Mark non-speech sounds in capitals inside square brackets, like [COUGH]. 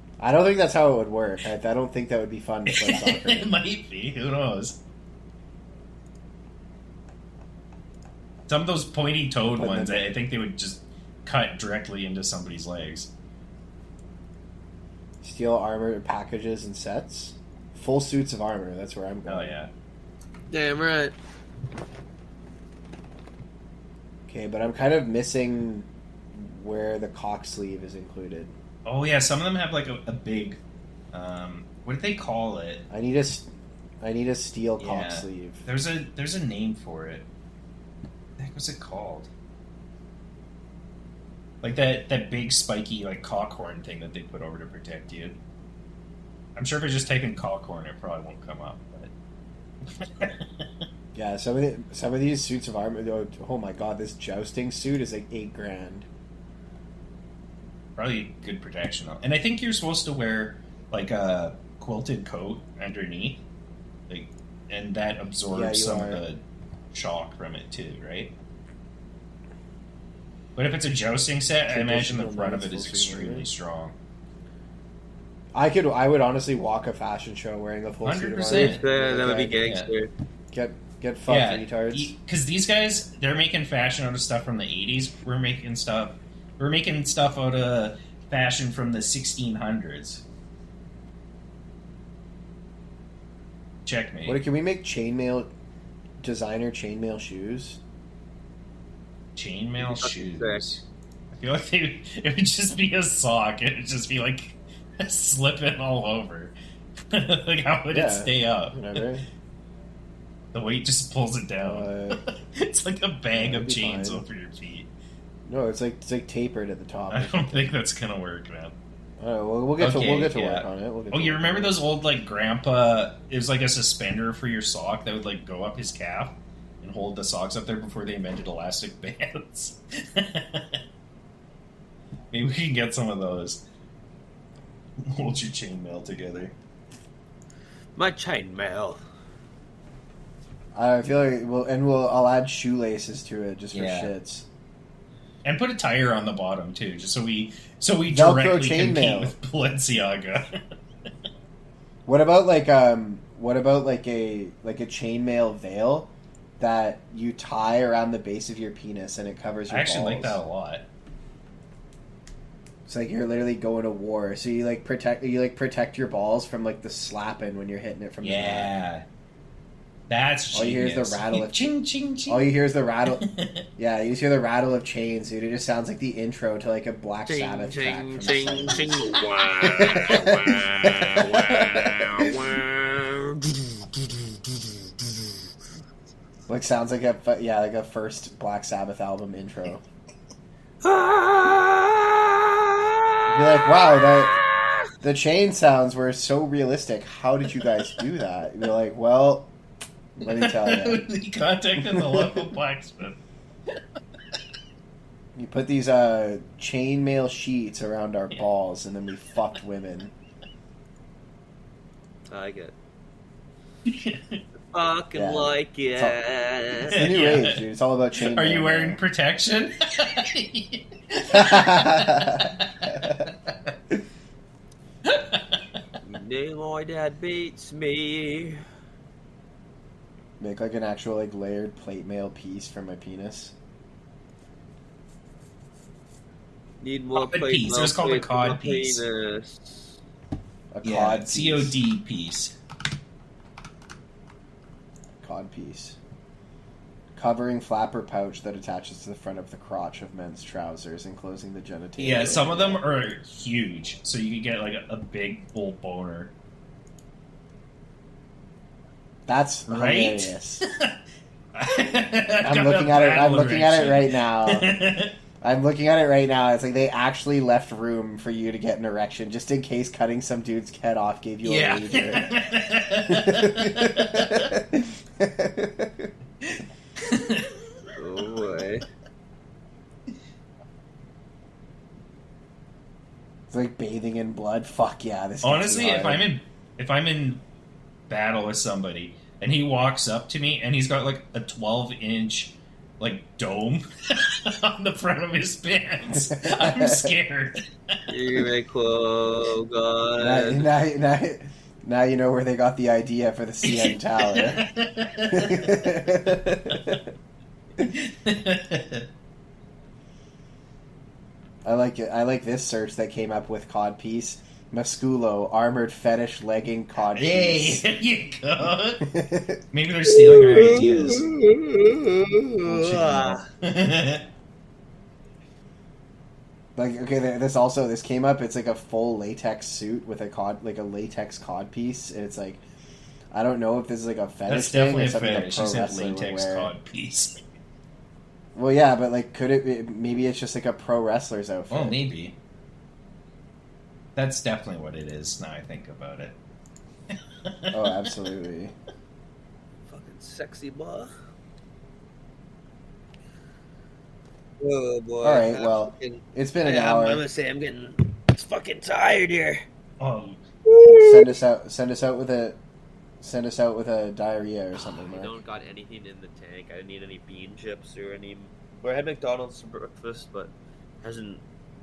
I don't think that's how it would work. I, I don't think that would be fun to [LAUGHS] play soccer. it might be. Who knows? Some of those pointy toed But ones, then- I I think they would just cut directly into somebody's legs. Steel armor packages and sets. Full suits of armor. That's where I'm Oh going. yeah. Damn right. Okay, but I'm kind of missing where the cock sleeve is included. Oh yeah. Some of them have like a, a big um, what did they call it? I need a, s- I need a steel cock Yeah. sleeve. There's a there's a name for it. What the heck was it called? Like that that big spiky like cockhorn thing that they put over to protect you. I'm sure if I just type in cockhorn, it probably won't come up. But Yeah, some of the, some of these suits of armor. Oh, oh my god, this jousting suit is like eight grand. probably good protection though. And I think you're supposed to wear like a quilted coat underneath, like, and that absorbs Yeah, you some are. of the shock from it too, right? But if it's a jousting set, I imagine the Traditional front of it medieval is suit, extremely right? strong. I could, I would honestly walk a fashion show wearing a full suit of 100%. armor. It's, uh, that would be Okay. gangster. Get get fucked, retards. because E, these guys they're making fashion out of stuff from the '80s. We're making stuff. We're making stuff out of fashion from the 1600s. Checkmate. What can we make chainmail designer chainmail shoes? Chainmail That's shoes. I feel like they, it would just be a sock. It would just be like [LAUGHS] slipping all over. [LAUGHS] like how would Yeah, it stay up? [LAUGHS] Whatever. The weight just pulls it down. Uh, [LAUGHS] it's like a bag that'd of be chains fine. over your feet. no, it's like it's like tapered at the top. I don't think that's gonna work, man. All right, we'll, we'll get to Okay, we'll get to yeah. work on it. We'll get Oh, to you work remember on it. those old like grandpa? It was like a suspender for your sock that would like go up his calf and hold the socks up there before they invented elastic [LAUGHS] bands. Maybe we can get some of those. Hold your chainmail together. My chainmail. I feel like we'll and we'll I'll add shoelaces to it just for Yeah. shits. And put a tire on the bottom too, just so we so we Velcro directly compete chainmail. with Balenciaga. What about like um? What about like a like a chainmail veil that you tie around the base of your penis and it covers your I actually like that a balls? lot. It's like you're literally going to war, so you like protect you like protect your balls from like the slapping when you're hitting it from Yeah, that's All you hear is the genius. rattle of- ching ching the ching. back. All you hear is the rattle. [LAUGHS] yeah, you just hear the rattle of chains, dude. It just sounds like the intro to like a Black Ching, Sabbath ching, track. From ching, [LAUGHS] ching. Wah, wah, wah, wah. like sounds like a fu- yeah like a first Black Sabbath album intro. You're like, wow, that the chain sounds were so realistic. How did you guys do that? You're like, well, let me tell you. [LAUGHS] he contacted the local blacksmith. You put these uh, chainmail sheets around our Yeah. balls, and then we fucked women. Ah, I like it. Fucking Yeah. like it. It's the new Yeah. age, dude. It's all about chainmail. Are you now. wearing [LAUGHS] protection? [LAUGHS] [LAUGHS] Naloy Dad beats me. Make like an actual like layered plate mail piece for my penis. Need more Cod plate piece. It milk, was called a plate for my cod piece. penis. A yeah, cod C O piece. D piece. Cod piece. Covering flapper pouch that attaches to the front of the crotch of men's trousers, enclosing the genitalia. Yeah, some of them are huge, so you can get like a, a big full boner. That's Right? [LAUGHS] hilarious. I'm I'm looking at it. I'm looking at it right [LAUGHS] now. I'm looking at it right now. It's like they actually left room for you to get an erection, just in case cutting some dude's head off gave you a [LAUGHS] major. [LAUGHS] yeah. [LAUGHS] [LAUGHS] Oh boy. it's like bathing in blood. Fuck yeah! This gets me Honestly, if hard. I'm in if I'm in battle with somebody and he walks up to me and he's got like a 12 inch like dome [LAUGHS] on the front of his [LAUGHS] pants, I'm scared. You're gonna be like, oh Uh, now, god. now, now, now you know where they got the idea for the [LAUGHS] CN Tower. I like it. I like this search that came up with cod piece. Musculo armored fetish legging cod hey, piece. [LAUGHS] there you go. Maybe they're stealing our ideas. Ooh, ah. Like okay, th- this also this came up. It's like a full latex suit with a cod, like a latex cod piece, and it's like I don't know if this is like a fetish [LAUGHS] That's thing definitely or a something that fetish. It's pro not wrestling would latex wear. cod piece. Well, yeah, but like, could it? be- Maybe it's just like a pro wrestler's outfit. Well, maybe. That's definitely what it is. Now I think about it. Oh, [LAUGHS] absolutely. Fucking sexy boy. Oh boy. All right, well, It's been an hour. say I'm getting it's fucking tired here. Oh, Send us out. Send us out with a. Send us out with a diarrhea or something. [SIGHS] I Mark. don't got anything in the tank. I didn't need any bean chips or any. Or I had McDonald's for breakfast, but hasn't